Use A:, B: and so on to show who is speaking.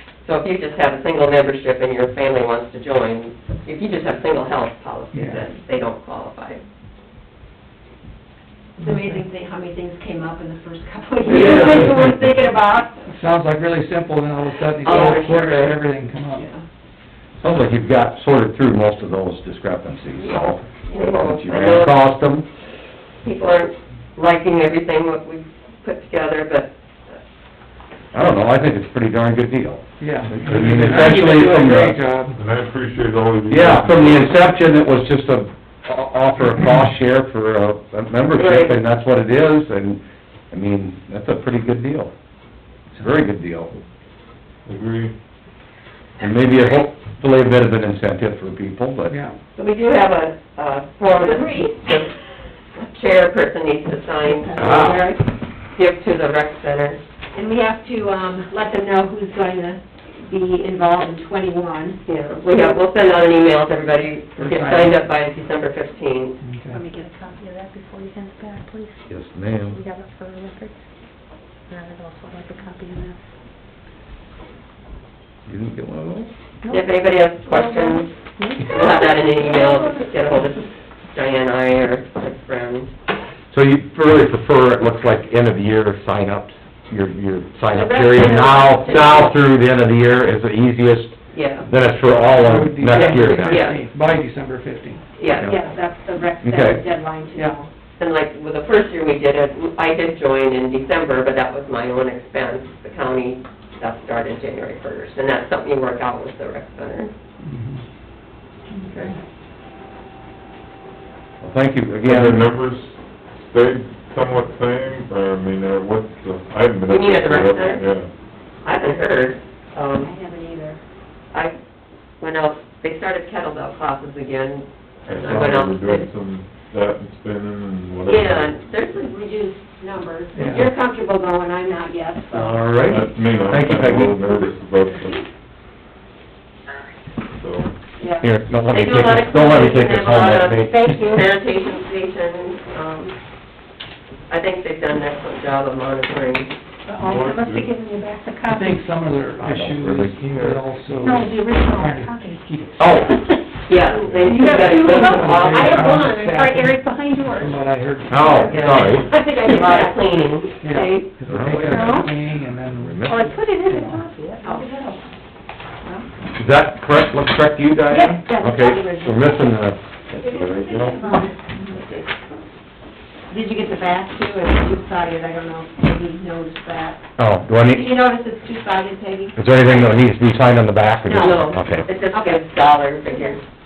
A: So if you just have a single membership and your family wants to join, if you just have single health policies,
B: Yeah.
A: then they don't qualify.
C: It's amazing thing, how many things came up in the first couple of
B: Yeah.
C: years that you weren't thinking about.
B: Sounds like really simple, then all of a sudden you go
A: Oh,
B: to court
A: sure.
B: and everything come up.
C: Yeah.
D: Sounds like you've got sorted through most of those discrepancies, so, since you ran across them.
A: People aren't liking everything what we've put together, but
D: I don't know, I think it's a pretty darn good deal.
B: Yeah.
D: I mean, essentially
B: You do a
D: from the-
B: Great job.
E: And I appreciate all of you.
D: Yeah, from the inception, it was just a, o- offer a cost share for a a membership,
A: Right.
D: and that's what it is, and, I mean, that's a pretty good deal. It's a very good deal,
E: Agree.
D: and maybe a- hopefully a bit of an incentive for people, but,
B: Yeah,
A: So we do have a, a form that the chairperson needs to sign,
D: Ah.
A: uh, give to the rec center.
C: And we have to, um, let them know who's going to be involved in twenty-one.
A: Yeah, we have, we'll send out an email to everybody, get signed up by December fifteenth.
F: Let me
B: okay.
F: get a copy of that before you send it back, please.
D: yes,
F: We
D: ma'am.
F: have it for records. And I'd also like a copy of that.
D: You didn't get one of those?
A: If anybody has questions, we'll have that in an email, get ahold of Diane, I, or my friend.
D: So you really prefer, it looks like, end of the year sign-ups, your, your sign-up
A: That's
D: period
A: kind of-
D: now, now through the end of the year is the easiest,
A: Yeah,
D: then it's for all of next year then?
A: Yeah.
B: By December fifteenth.
A: yeah,
C: Yeah, that's the rec
D: Okay.
C: center deadline to
B: Yeah.
C: know.
A: and like, with the first year we did it, I did join in December, but that was my own expense. The county, that started January first, and that's something you work out with the rec center.
D: Well, thank you
E: Have the
D: again.
E: numbers stayed somewhat same, or, I mean, uh, what's the, I haven't been up
A: You mean at the rec
E: there.
A: center?
E: Yeah.
A: I haven't heard,
C: I
A: um,
C: haven't either.
A: I went out, they started kettlebell classes again,
E: I
A: and I went
E: saw
A: out
E: you were
A: and
E: doing
A: did,
E: some, that and spinning and whatever.
A: yeah, and there's
C: This is reduced numbers.
B: Yeah.
C: You're comfortable going, I'm not yet, so.
D: All right.
E: That's me, I'm
D: Thank you,
E: kinda a little
D: Peggy.
E: nervous about this. So,
C: Yeah.
D: Here, don't let
A: They
D: me
A: do a
D: take
A: lot
D: this,
A: of
D: don't let me take
A: cleaning
D: this
A: and a
D: home
A: lot
D: that
A: of-
D: day.
A: Thank you. Sanitation station, um, I think they've done an excellent job of monitoring.
F: I must be giving you back the
B: I
F: copy.
B: think some of their
D: I don't
B: issues
D: really
B: were also.
F: No, the
B: trying
F: original
B: to
F: copy.
B: keep
D: Oh,
A: Yeah, they do
F: You have
A: that.
F: two of
B: them?
A: Well,
F: I have one,
B: Yeah.
F: it's right there, it's behind
B: From
F: yours.
B: what I heard.
D: oh, sorry.
A: I think I did a lot of cleaning.
B: Yeah.
A: Okay.
B: They took a cleaning and then,
F: Oh, I
D: Is
F: put it in the
B: Yeah.
F: copy, that's all it is.
D: that correct, looks correct to you, Diane?
F: Yes, yes,
D: Okay,
F: the original.
D: we're missing the, that's the original. Okay.
C: Did you get the back too, and you sided, I don't know, if you noticed that.
D: Oh, do I
C: Did
D: need,
C: you notice it's two-sided, Peggy?
D: is there anything that needs to be signed on the back or just?
A: No,
D: Okay.
A: it just gives dollar figures.